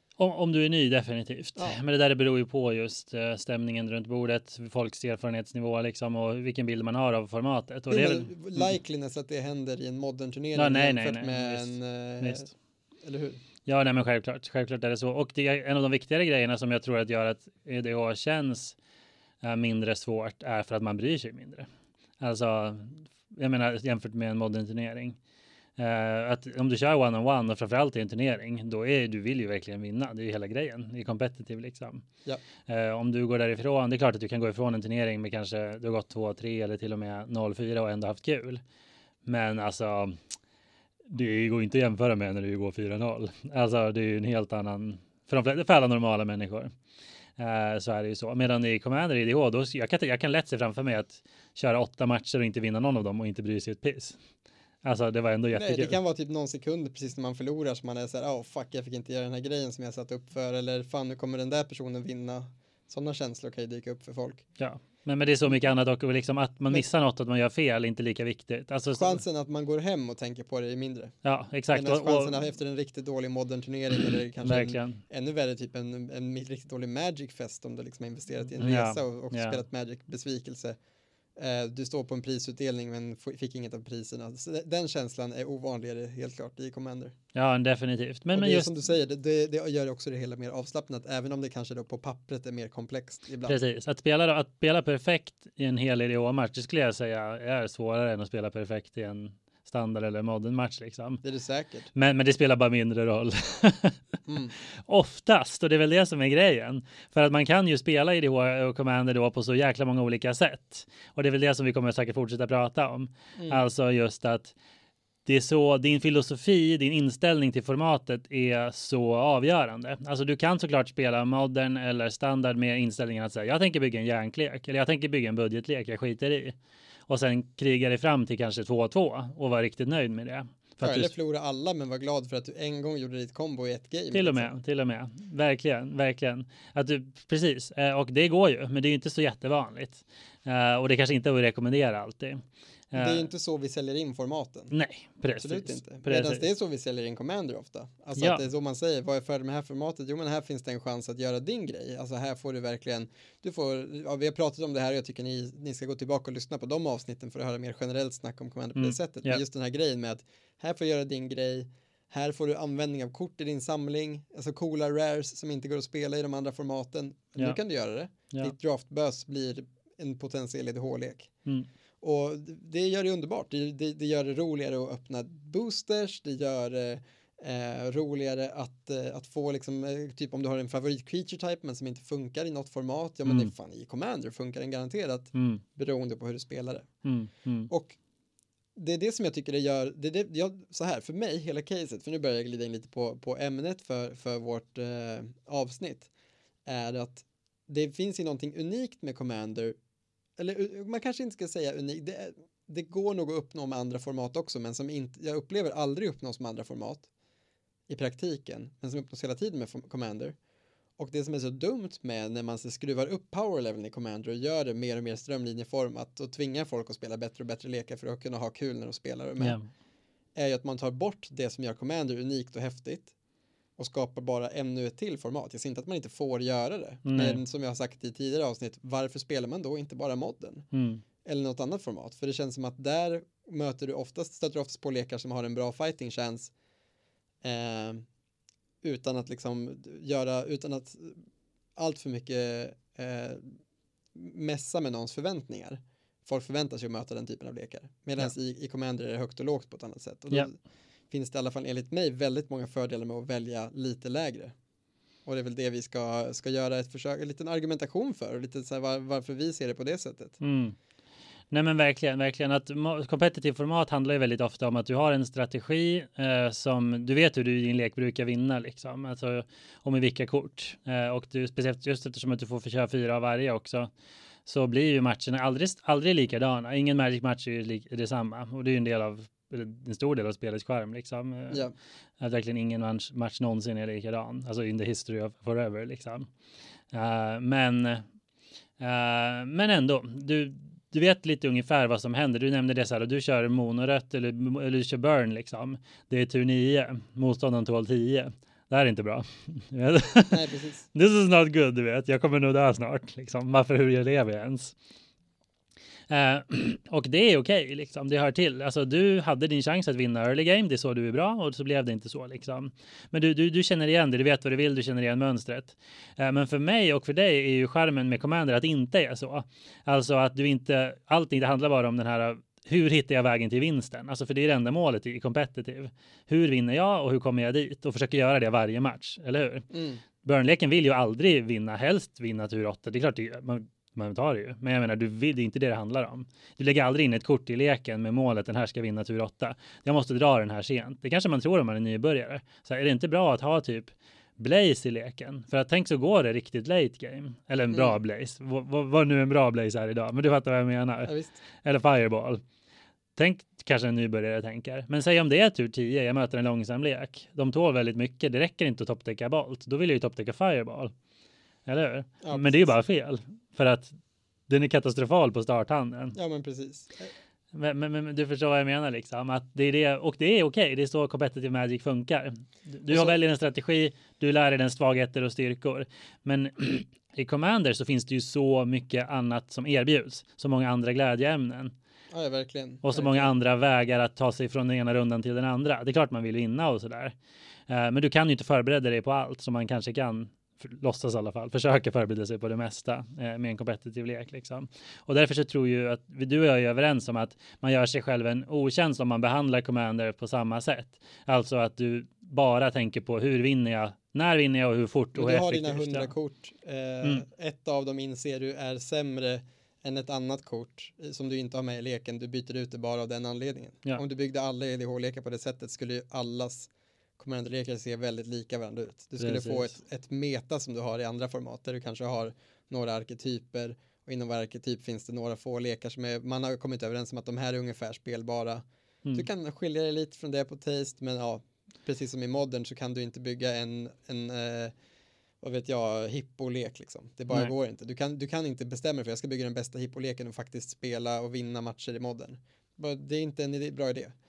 Om, om du är ny, definitivt. Ja. Men det där beror ju på just eh, stämningen runt bordet, folks erfarenhetsnivå liksom och vilken bild man har av formatet. Och det det är är väl, väl likeliness att det händer i en modern turnering Ja, nej, nej, jämfört nej, med visst, en, eh, visst. eller hur? Ja, nej, men självklart. Självklart är det så. Och det är en av de viktigare grejerna som jag tror att gör att EDH känns eh, mindre svårt är för att man bryr sig mindre. Alltså, jag menar jämfört med en modern turnering. Eh, att om du kör one-on-one och framförallt i en turnering, då är du vill ju verkligen vinna. Det är ju hela grejen. Det är competitive liksom. Ja. Eh, om du går därifrån, det är klart att du kan gå ifrån en turnering med kanske du har gått 2-3 eller till och med 0-4 och ändå haft kul. Men alltså, det går inte att jämföra med när du går 4-0. Alltså, det är ju en helt annan, för, de, för alla normala människor. Eh, så är det ju så. Medan i Commander i IDH, då, jag, kan, jag kan lätt se framför mig att köra åtta matcher och inte vinna någon av dem och inte bry sig ett piss. Alltså det var ändå Nej, jättekul. det kan vara typ någon sekund precis när man förlorar som man är så här, oh fuck, jag fick inte göra den här grejen som jag satt upp för, eller fan, nu kommer den där personen vinna. Sådana känslor kan ju dyka upp för folk. Ja. Men, men det är så mycket annat och liksom att man Men- missar något, att man gör fel, är inte lika viktigt. Alltså, så, Chansen att man går hem och tänker på det är mindre. ja, exakt. Medan chansen och, efter en riktigt dålig modern turnering eller kanske en, ännu värre typ en, en riktigt dålig magic fest om du liksom har investerat i en Ja, resa och, och ja. spelat magic besvikelse. Eh, du står på en prisutdelning men fick inget av priserna. Så de- den känslan är ovanligare helt klart i Commander. Ja, definitivt. Men, och men det är just som du säger, det, det, det gör också det hela mer avslappnat även om det kanske då på pappret är mer komplext ibland. Precis, att spela, att spela perfekt i en hel IDH-match, det skulle jag säga är svårare än att spela perfekt i en standard eller modern match liksom. Det är det säkert. Men, men det spelar bara mindre roll. Mm. Oftast, och det är väl det som är grejen. För att man kan ju spela IDH och Commander då på så jäkla många olika sätt. Och det är väl det som vi kommer säkert fortsätta prata om. Mm. Alltså just att det är så, din filosofi, din inställning till formatet är så avgörande. Alltså du kan såklart spela modern eller standard med inställningen att säga jag tänker bygga en järnklek eller jag tänker bygga en budgetlek, jag skiter i. Och sen kriga dig fram till kanske 2-2 och vara riktigt nöjd med det. För Ja, att eller du, förlora alla men var glad för att du en gång gjorde ditt kombo i ett game. till och liksom. med, till och med. Verkligen, verkligen. Att du, precis, Eh, och det går ju, men det är ju inte så jättevanligt. Eh, Och det kanske inte är att rekommendera alltid. Det är ju inte så vi säljer in formaten. Nej, precis. Absolut inte. Medan det är så vi säljer in Commander ofta. Alltså Ja. att det är så man säger, vad är fördelen med det här formatet? Jo men här finns det en chans att göra din grej. Alltså här får du verkligen, du får, ja, vi har pratat om det här och jag tycker ni, ni ska gå tillbaka och lyssna på de avsnitten för att höra mer generellt snack om Commander på Mm, det sättet. ja. Men just den här grejen med att här får du göra din grej, här får du användning av kort i din samling, alltså coola rares som inte går att spela i de andra formaten. Ja. Nu kan du göra det. Ditt draftbös blir en potentiell EDH-lek. Mm. Och det gör det underbart. Det, det, det gör det roligare att öppna boosters, det gör det eh, roligare att, eh, att få liksom, eh, typ om du har en favorit creature type men som inte funkar i något format, ja men Mm. det är fan i Commander funkar den garanterat Mm. beroende på hur du spelar det. Mm. Mm. Och det är det som jag tycker det gör, det det, jag, så här, för mig, hela caset, för nu börjar jag glida in lite på, på ämnet för, för vårt eh, avsnitt, är att det finns ju någonting unikt med Commander, eller man kanske inte ska säga unikt, det, det går nog att uppnå med andra format också, men som inte, jag upplever aldrig uppnås med andra format i praktiken, men som uppnås hela tiden med Commander. Och det som är så dumt med när man skruvar upp powerleveln i Commander och gör det mer och mer strömlinjeformat och tvingar folk att spela bättre och bättre lekar för att kunna ha kul när de spelar med, Ja. är ju att man tar bort det som gör Commander unikt och häftigt och skapar bara ännu ett till format. Jag säger inte att man inte får göra det, Nej. men som jag har sagt i tidigare avsnitt, varför spelar man då inte bara modden? Mm. Eller något annat format? För det känns som att där möter du oftast, stöter du oftast på lekar som har en bra fighting chance eh, utan att liksom göra, utan att allt för mycket eh, mässa med någons förväntningar. Folk förväntar sig att möta den typen av lekar. Medan i, i Commander är det högt och lågt på ett annat sätt. Och då, Ja finns det i alla fall enligt mig väldigt många fördelar med att välja lite lägre. Och det är väl det vi ska, ska göra ett försök, en liten argumentation för, och lite så här var, varför vi ser det på det sättet. Mm. Nej men verkligen, verkligen att kompetitiv format handlar ju väldigt ofta om att du har en strategi eh, som du vet hur du i din lek brukar vinna liksom, alltså och med vilka kort eh, och du speciellt just eftersom att du får köra fyra av varje också så blir ju matcherna aldrig, aldrig likadana. Ingen Magic match är ju li detsamma och det är ju en del av en stor del av spelets skärm liksom. Ja. Att verkligen ingen match, match någonsin är likadan, alltså in the history of forever liksom. Uh, men uh, men ändå, du, du vet lite ungefär vad som händer. Du nämnde det så här, du kör monorött eller, eller du kör burn liksom. Det är tur 9, motståndaren tål 10. Det här är inte bra. Nej, precis. This is not good, du vet. Jag kommer nog dö snart. Liksom. Varför, hur jag lever ens? Uh, och det är okej, okay, liksom. det hör till. Alltså, du hade din chans att vinna early game, det är så du är bra och så blev det inte så. Liksom. Men du, du, du känner igen det, du vet vad du vill, du känner igen mönstret. Uh, men för mig och för dig är ju skärmen med Commander att inte är så. Alltså att du inte, allting det handlar bara om den här hur hittar jag vägen till vinsten? Alltså för det är det enda målet i competitive. Hur vinner jag och hur kommer jag dit? Och försöker göra det varje match, eller hur? Mm. Burnleken vill ju aldrig vinna, helst vinna tur 8. Det är klart, det, man, man tar det ju. Men jag menar, du vill, det är inte det det handlar om. Du lägger aldrig in ett kort i leken med målet den här ska vinna tur 8. Jag måste dra den här sent. Det kanske man tror om man är nybörjare. Så här, är det inte bra att ha typ Blaze i leken? För att tänk så går det riktigt late game. Eller en bra mm. Blaze. Vad nu en bra Blaze är idag. Men du fattar vad jag menar. Ja, Eller Fireball. Tänk kanske en nybörjare tänker. Men säg om det är tur 10, jag möter en långsam lek. De tål väldigt mycket. Det räcker inte att toppdäcka Bolt. Då vill jag ju toppdäcka Fireball. Eller hur? Ja, men det är ju bara fel. För att den är katastrofal på starthanden. Ja, men precis. Men, men, men, du förstår vad jag menar liksom. Att det är det, och det är okej. Okay. Det är så competitive magic funkar. Du har väljer en strategi, du lär dig den svagheter och styrkor. Men i Commander så finns det ju så mycket annat som erbjuds. Så många andra glädjeämnen. Ja, verkligen. Och så verkligen. många andra vägar att ta sig från den ena rundan till den andra. Det är klart man vill vinna och sådär. Eh, men du kan ju inte förbereda dig på allt som man kanske kan låtsas i alla fall, försöka förbereda sig på det mesta eh, med en kompetitiv lek. Liksom. Och därför så tror ju att du och jag är överens om att man gör sig själv en otjänst om man behandlar Commander på samma sätt. Alltså att du bara tänker på hur vinner jag, när vinner jag och hur fort och hur effektivt. Du har dina hundra kort. Eh, mm. Ett av dem inser du är sämre än ett annat kort som du inte har med i leken. Du byter ut det bara av den anledningen. Ja. Om du byggde alla EDH-lekar på det sättet skulle ju allas Commander-lekar se väldigt lika varandra ut. Du skulle Precis. få ett, ett meta som du har i andra format där du kanske har några arketyper och inom varje arketyp finns det några få lekar som är, man har kommit överens om att de här är ungefär spelbara. Mm. Du kan skilja dig lite från det på taste men ja, precis som i modern så kan du inte bygga en, en eh, vad vet jag, hippolek liksom. Det bara Nej. går inte. Du kan, du kan inte bestämma dig för jag ska bygga den bästa hippoleken och faktiskt spela och vinna matcher i modern. Det är inte en bra idé.